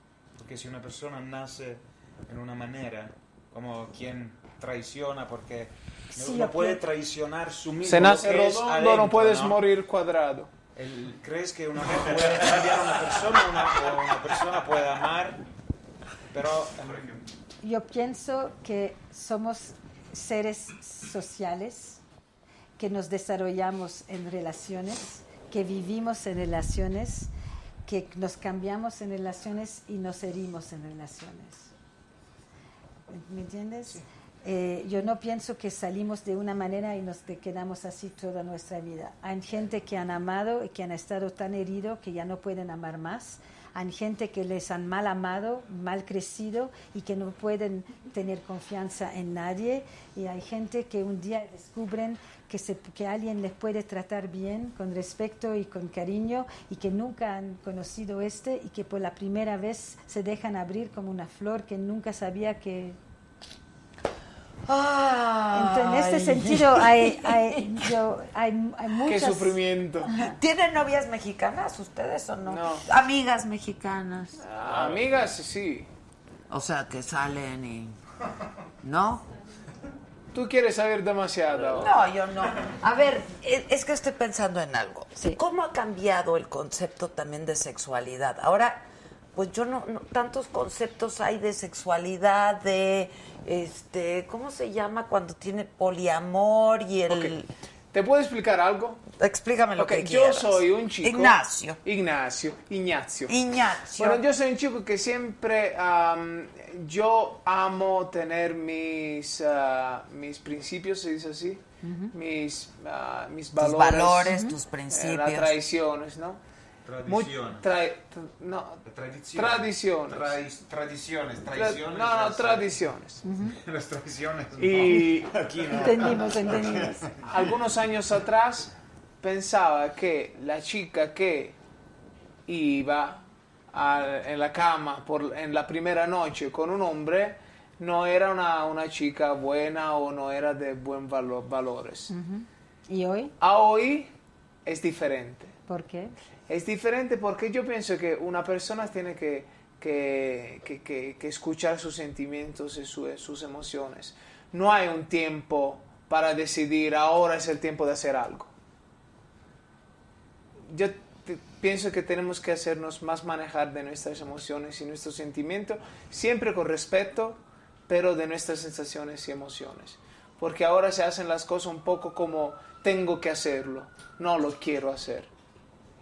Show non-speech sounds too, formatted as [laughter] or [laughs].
Porque si una persona nace en una manera, como quien traiciona, porque Sí, no, lo puede creo. traicionar su mismo. se nace que es redondo, adentro, no puedes ¿no? morir cuadrado. El- ¿Crees que un amor puede cambiar a una persona una, o una persona puede amar? Pero em, Yo pienso que somos seres sociales, que nos desarrollamos en relaciones, que vivimos en relaciones, que nos cambiamos en relaciones y nos herimos en relaciones. ¿Me entiendes? Eh, yo no pienso que salimos de una manera y nos te- quedamos así toda nuestra vida. Hay gente que han amado y que han estado tan heridos que ya no pueden amar más. Hay gente que les han mal amado, mal crecido y que no pueden tener confianza en nadie. Y hay gente que un día descubren que, se- que alguien les puede tratar bien, con respeto y con cariño, y que nunca han conocido este y que por la primera vez se dejan abrir como una flor que nunca sabía que entonces, en Ah, este Ay. [laughs] sentido, hay, hay, yo- hay, hay Qué muchas... sufrimiento. ¿Tienen novias mexicanas ustedes o no? No. Amigas mexicanas. Amigas, sí. O sea, que salen y... ¿No? Tú quieres saber demasiado. No, yo no. A ver, e- es que estoy pensando en algo. Sí. ¿Cómo ha cambiado el concepto también de sexualidad? Ahora, pues yo no, no- tantos conceptos hay de sexualidad, de este, ¿cómo se llama cuando tiene poliamor y el? Ok. ¿Te puedo explicar algo? Explícame lo Ok, que yo quieras. soy un chico. Ignacio. Ignacio. Ignacio. Ignacio. Bueno, yo soy un chico que siempre am, yo amo tener mis ah, mis principios, se dice así, mis ah, mis tus valores, valores, tus eh, principios. las tradiciones, ¿no? Mu- tradiciones. trai- t- no, tradiciones. Tradiciones. Tradiciones. Tra- Traiciones. no, no, las- [laughs] tradiciones. Las tradiciones. Y Aquí no. Entendimos, entendimos. algunos años atrás pensaba que la chica que iba a- en la cama por, en la primera noche con un hombre no era una, una chica buena o no era de buen valo- valores. ¿Y hoy? A hoy es diferente. ¿Por qué? Es diferente porque yo pienso que una persona tiene que, que- que- que- que escuchar sus sentimientos y su- sus emociones. No hay un tiempo para decidir ahora es el tiempo de hacer algo. Yo te- pienso que tenemos que hacernos más manejar de nuestras emociones y nuestros sentimientos, siempre con respeto, pero de nuestras sensaciones y emociones. Porque ahora se hacen las cosas un poco como tengo que hacerlo, no lo quiero hacer.